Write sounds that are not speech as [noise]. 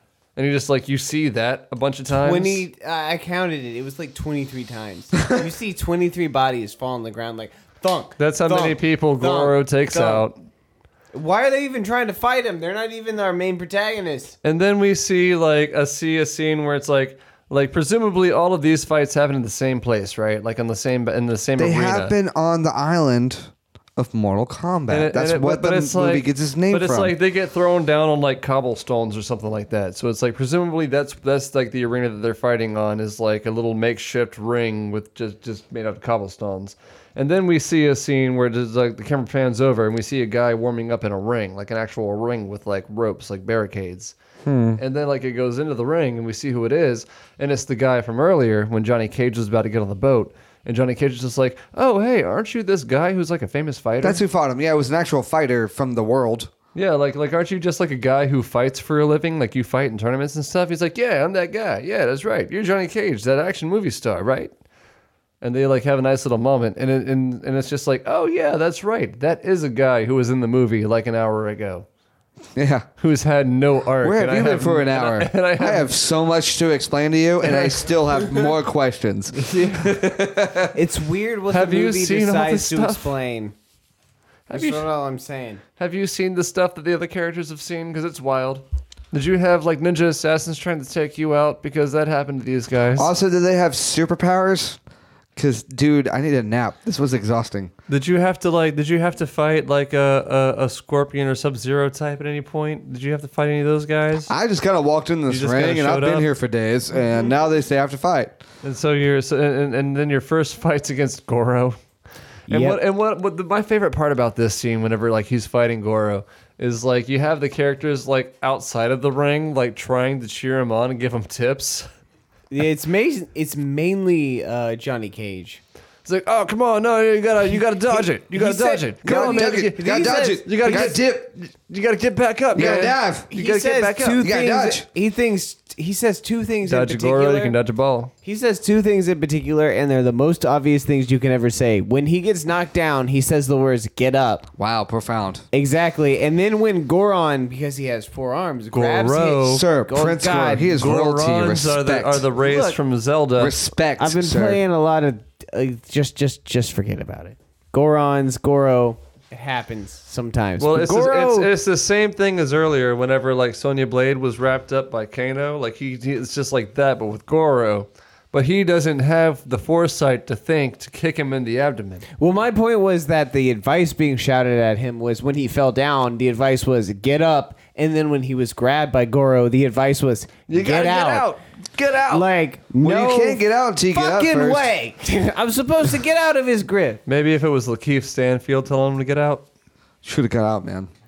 And you just like you see that a bunch of times. When he, I I counted it. It was like 23 times. you see 23 bodies fall on the ground like thunk. That's how thunk, many people thunk, Goro takes thunk. out. Why are they even trying to fight him? They're not even our main protagonist. And then we see like a see a scene where it's like like presumably all of these fights happen in the same place, right? Like on the same in the same They arena. have been on the island of Mortal Kombat. And it- That's and it- what but the it's movie like- gets its name But from. it's like they get thrown down on like cobblestones or something like that. So it's like presumably that's that's like the arena that they're fighting on is like a little makeshift ring with just just made out of cobblestones. And then we see a scene where just like the camera pans over and we see a guy warming up in a ring, like an actual ring with like ropes, like barricades. Hmm. And then like it goes into the ring and we see who it is, and it's the guy from earlier when Johnny Cage was about to get on the boat. And Johnny Cage is just like, "Oh, hey, aren't you this guy who's like a famous fighter?" That's who fought him. Yeah, it was an actual fighter from the world. Yeah, like like aren't you just like a guy who fights for a living? Like you fight in tournaments and stuff. He's like, yeah, I'm that guy. Yeah, that's right. You're Johnny Cage, that action movie star, right? And they like have a nice little moment, and it, and and it's just like, oh yeah, that's right. That is a guy who was in the movie like an hour ago, Yeah. who's had no arc. Where and have you I been for an and I- [laughs] hour? And I, have, so much to explain to you, and I [laughs] still have more questions. It's weird what Have the you movie seen all decides this to stuff? explain. Have That's you- not all I'm saying. have you seen the stuff that the other characters have seen? Because it's wild. Did you have like ninja assassins trying to take you out? Because that happened to these guys. Also, do they have superpowers? Because, dude, I need a nap. This was exhausting. Did you have to like? Did you have to fight like a a, a scorpion or sub zero type at any point? Did you have to fight any of those guys? I just kind of walked in this just kinda ring, and I've showed been up? here for days, and now they say I have to fight. and so you're so, and, and then your first fights against Goro. And Yep. what and what, what the, my favorite part about this scene, whenever like he's fighting Goro, is like you have the characters like outside of the ring, like trying to cheer him on and give him tips. It's ma- It's mainly uh, Johnny Cage. It's like, oh come on, no, you gotta you gotta dodge it, you gotta He dodge said- it, come on, You man, gotta you, dig it. You gotta dodge it. you gotta You gotta get dip. you gotta get back up, You gotta man. dive. you He gotta says get back two up. You gotta things. dodge. He thinks he says two things Dodge in a particular. Goro, you can dodge a ball. He says two things in particular, and they're the most obvious things you can ever say. When he gets knocked down, he says the words "get up." Wow, profound. Exactly, and then when Goron, because he has four arms, grabs Goro. him, Sir, Go- Prince God, Goro, he is royalty. Gorons Respect. are the are the rays Look. from Zelda. respect, I've been sir. playing a lot of uh, just, just, just forget about it. Goron's Goro. It happens sometimes. well, But it's, Goro, it's, it's the same thing as earlier. Whenever like Sonya Blade was wrapped up by Kano, like he, he it's just like that, but with Goro. But he doesn't have the foresight to think to kick him in the abdomen. Well, my point was that the advice being shouted at him was when he fell down, the advice was get up. And then when he was grabbed by Goro, the advice was get, out. Get out! Like, Well, no you can't get out until you get up fucking first. way. [laughs] I'm supposed to get out of his grip. Maybe if it was Lakeith Stanfield telling him to get out. Should have got out, man.